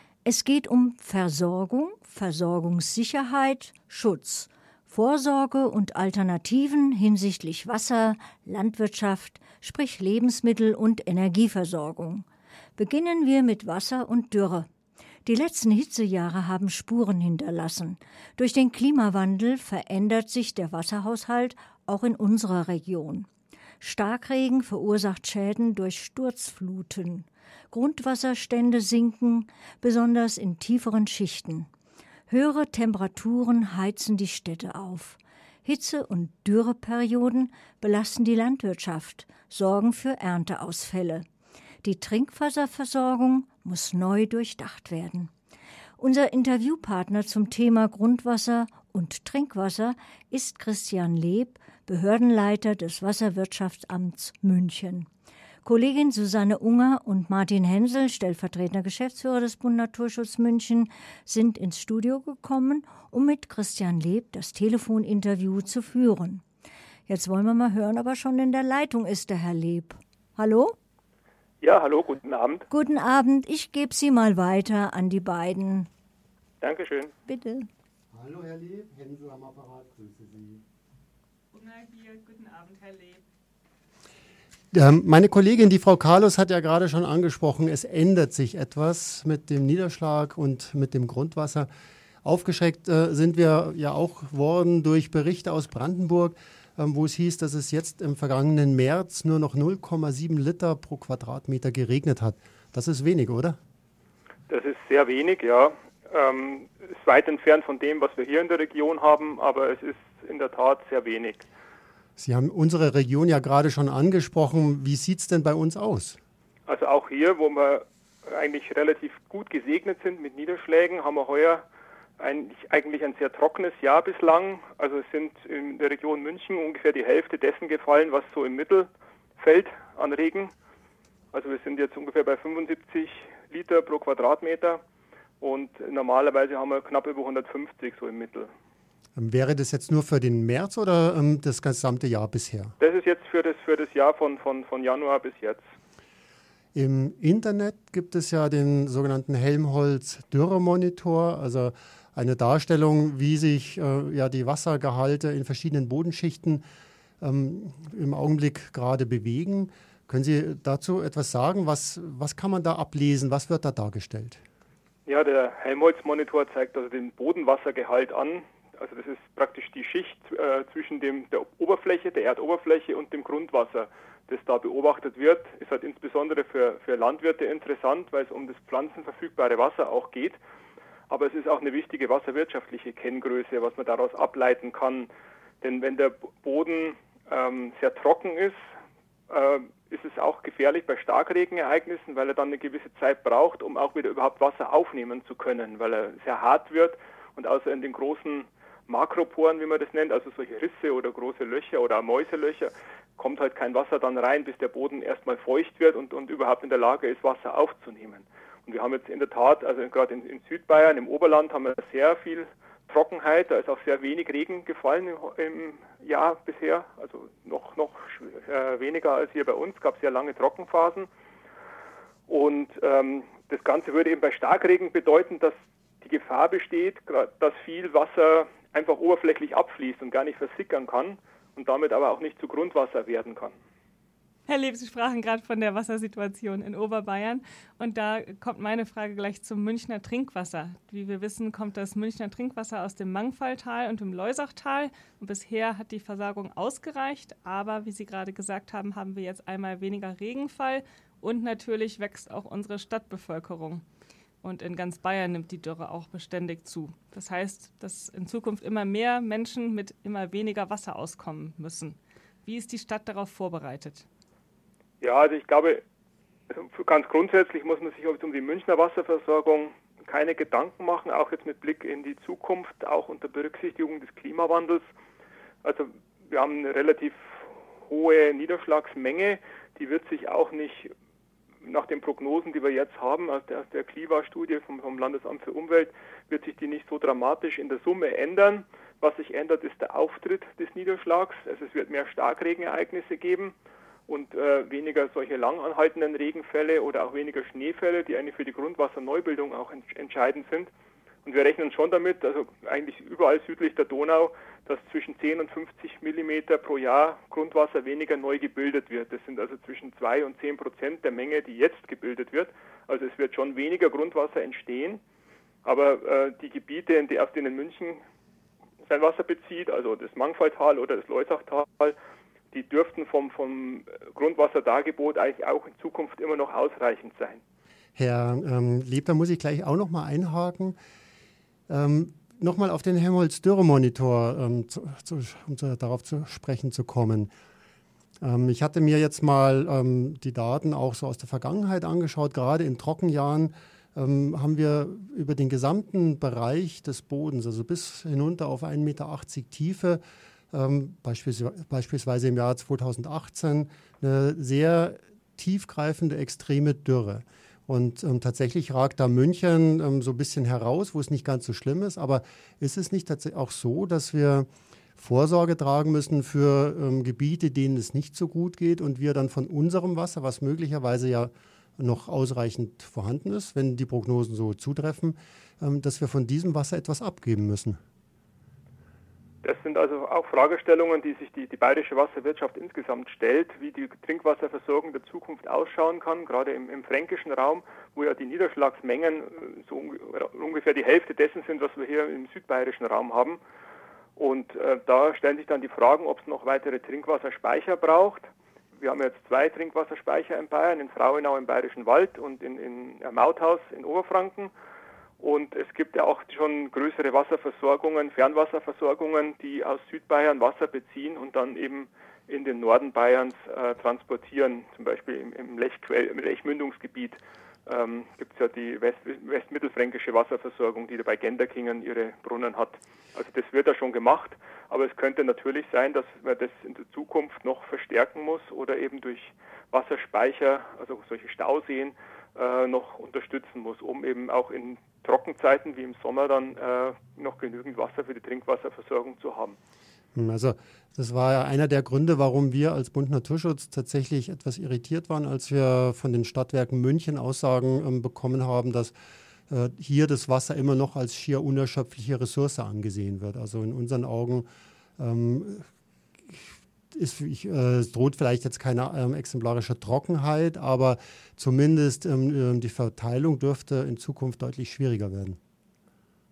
Es geht um Versorgung, Versorgungssicherheit, Schutz, Vorsorge und Alternativen hinsichtlich Wasser, Landwirtschaft, sprich Lebensmittel und Energieversorgung. Beginnen wir mit Wasser und Dürre. Die letzten Hitzejahre haben Spuren hinterlassen. Durch den Klimawandel verändert sich der Wasserhaushalt auch in unserer Region. Starkregen verursacht Schäden durch Sturzfluten. Grundwasserstände sinken, besonders in tieferen Schichten. Höhere Temperaturen heizen die Städte auf. Hitze- und Dürreperioden belasten die Landwirtschaft, sorgen für Ernteausfälle. Die Trinkwasserversorgung muss neu durchdacht werden. Unser Interviewpartner zum Thema Grundwasser und Trinkwasser ist Christian Leb, Behördenleiter des Wasserwirtschaftsamts München. Kollegin Susanne Unger und Martin Hensel, stellvertretender Geschäftsführer des Bund Naturschutz München, sind ins Studio gekommen, um mit Christian Leb das Telefoninterview zu führen. Jetzt wollen wir mal hören, ob er schon in der Leitung ist, der Herr Leb. Hallo? Ja, hallo, guten Abend. Guten Abend, ich gebe Sie mal weiter an die beiden. Dankeschön. Bitte. Hallo, Herr Leb, Hensel am Apparat, grüße Sie. Unger hier. Guten Abend, Herr. Ähm, meine Kollegin, die Frau Carlos, hat ja gerade schon angesprochen, es ändert sich etwas mit dem Niederschlag und mit dem Grundwasser. Aufgeschreckt äh, sind wir ja auch worden durch Berichte aus Brandenburg, ähm, wo es hieß, dass es jetzt im vergangenen März nur noch 0,7 Liter pro Quadratmeter geregnet hat. Das ist wenig, oder? Das ist sehr wenig, ja. Ähm, ist weit entfernt von dem, was wir hier in der Region haben, aber es ist in der Tat sehr wenig. Sie haben unsere Region ja gerade schon angesprochen. Wie sieht es denn bei uns aus? Also auch hier, wo wir eigentlich relativ gut gesegnet sind mit Niederschlägen, haben wir heuer eigentlich, eigentlich ein sehr trockenes Jahr bislang. Also es sind in der Region München ungefähr die Hälfte dessen gefallen, was so im Mittel fällt an Regen. Also wir sind jetzt ungefähr bei 75 Liter pro Quadratmeter und normalerweise haben wir knapp über 150 so im Mittel. Ähm, wäre das jetzt nur für den März oder ähm, das gesamte Jahr bisher? Das ist jetzt für das, für das Jahr von, von, von Januar bis jetzt. Im Internet gibt es ja den sogenannten Helmholtz-Dürremonitor, also eine Darstellung, wie sich äh, ja, die Wassergehalte in verschiedenen Bodenschichten ähm, im Augenblick gerade bewegen. Können Sie dazu etwas sagen? Was, was kann man da ablesen? Was wird da dargestellt? Ja, der Helmholtz-Monitor zeigt also den Bodenwassergehalt an. Also das ist praktisch die Schicht äh, zwischen dem, der Oberfläche, der Erdoberfläche und dem Grundwasser, das da beobachtet wird. Ist halt insbesondere für, für Landwirte interessant, weil es um das pflanzenverfügbare Wasser auch geht. Aber es ist auch eine wichtige wasserwirtschaftliche Kenngröße, was man daraus ableiten kann. Denn wenn der Boden ähm, sehr trocken ist, äh, ist es auch gefährlich bei Starkregenereignissen, weil er dann eine gewisse Zeit braucht, um auch wieder überhaupt Wasser aufnehmen zu können, weil er sehr hart wird und außer in den großen Makroporen, wie man das nennt, also solche Risse oder große Löcher oder Mäuselöcher, kommt halt kein Wasser dann rein, bis der Boden erstmal feucht wird und, und überhaupt in der Lage ist, Wasser aufzunehmen. Und wir haben jetzt in der Tat, also gerade in, in Südbayern, im Oberland haben wir sehr viel Trockenheit, da ist auch sehr wenig Regen gefallen im, Jahr bisher, also noch, noch äh, weniger als hier bei uns, es gab sehr lange Trockenphasen. Und ähm, das Ganze würde eben bei Starkregen bedeuten, dass die Gefahr besteht, dass viel Wasser einfach oberflächlich abfließt und gar nicht versickern kann und damit aber auch nicht zu Grundwasser werden kann. Herr Leb, Sie sprachen gerade von der Wassersituation in Oberbayern und da kommt meine Frage gleich zum Münchner Trinkwasser. Wie wir wissen, kommt das Münchner Trinkwasser aus dem Mangfalltal und dem Leusachtal und bisher hat die Versorgung ausgereicht, aber wie Sie gerade gesagt haben, haben wir jetzt einmal weniger Regenfall und natürlich wächst auch unsere Stadtbevölkerung. Und in ganz Bayern nimmt die Dürre auch beständig zu. Das heißt, dass in Zukunft immer mehr Menschen mit immer weniger Wasser auskommen müssen. Wie ist die Stadt darauf vorbereitet? Ja, also ich glaube, ganz grundsätzlich muss man sich um die Münchner Wasserversorgung keine Gedanken machen, auch jetzt mit Blick in die Zukunft, auch unter Berücksichtigung des Klimawandels. Also wir haben eine relativ hohe Niederschlagsmenge, die wird sich auch nicht nach den Prognosen, die wir jetzt haben, aus der, aus der Kliva-Studie vom, vom Landesamt für Umwelt, wird sich die nicht so dramatisch in der Summe ändern. Was sich ändert, ist der Auftritt des Niederschlags. Also es wird mehr Starkregenereignisse geben. Und äh, weniger solche langanhaltenden Regenfälle oder auch weniger Schneefälle, die eigentlich für die Grundwasserneubildung auch ent entscheidend sind. Und wir rechnen schon damit, also eigentlich überall südlich der Donau, dass zwischen 10 und 50 Millimeter pro Jahr Grundwasser weniger neu gebildet wird. Das sind also zwischen 2 und 10 Prozent der Menge, die jetzt gebildet wird. Also es wird schon weniger Grundwasser entstehen. Aber äh, die Gebiete, aus denen München sein Wasser bezieht, also das Mangfalltal oder das Leusachtal, die dürften vom, vom Grundwasserdargebot eigentlich auch in Zukunft immer noch ausreichend sein. Herr ähm, Lieb, da muss ich gleich auch noch mal einhaken. Ähm, Nochmal auf den Helmholtz-Dürre-Monitor, ähm, um zu, darauf zu sprechen zu kommen. Ähm, ich hatte mir jetzt mal ähm, die Daten auch so aus der Vergangenheit angeschaut. Gerade in Trockenjahren ähm, haben wir über den gesamten Bereich des Bodens, also bis hinunter auf 1,80 Meter Tiefe, beispielsweise, beispielsweise im Jahr 2018, eine sehr tiefgreifende extreme Dürre. Und ähm, tatsächlich ragt da München ähm, so ein bisschen heraus, wo es nicht ganz so schlimm ist. Aber ist es nicht tatsächlich auch so, dass wir Vorsorge tragen müssen für ähm, Gebiete, denen es nicht so gut geht und wir dann von unserem Wasser, was möglicherweise ja noch ausreichend vorhanden ist, wenn die Prognosen so zutreffen, ähm, dass wir von diesem Wasser etwas abgeben müssen? Das sind also auch Fragestellungen, die sich die, die bayerische Wasserwirtschaft insgesamt stellt, wie die Trinkwasserversorgung der Zukunft ausschauen kann, gerade im, im fränkischen Raum, wo ja die Niederschlagsmengen äh, so ungefähr die Hälfte dessen sind, was wir hier im südbayerischen Raum haben. Und äh, da stellen sich dann die Fragen, ob es noch weitere Trinkwasserspeicher braucht. Wir haben jetzt zwei Trinkwasserspeicher in Bayern, in Frauenau im Bayerischen Wald und in, in Mauthaus in Oberfranken. Und es gibt ja auch schon größere Wasserversorgungen, Fernwasserversorgungen, die aus Südbayern Wasser beziehen und dann eben in den Norden Bayerns äh, transportieren. Zum Beispiel im, im, Lechquell, im Lechmündungsgebiet ähm, gibt es ja die West, westmittelfränkische Wasserversorgung, die bei Genderkingen ihre Brunnen hat. Also das wird da schon gemacht, aber es könnte natürlich sein, dass man das in der Zukunft noch verstärken muss oder eben durch Wasserspeicher, also solche Stauseen, äh, noch unterstützen muss, um eben auch in Trockenzeiten wie im Sommer dann äh, noch genügend Wasser für die Trinkwasserversorgung zu haben. Hm, also das war ja einer der Gründe, warum wir als Bund Naturschutz tatsächlich etwas irritiert waren, als wir von den Stadtwerken München Aussagen ähm, bekommen haben, dass äh, hier das Wasser immer noch als schier unerschöpfliche Ressource angesehen wird. Also in unseren Augen ähm, ist, äh, es droht vielleicht jetzt keine ähm, exemplarische Trockenheit, aber zumindest ähm, ähm, die Verteilung dürfte in Zukunft deutlich schwieriger werden.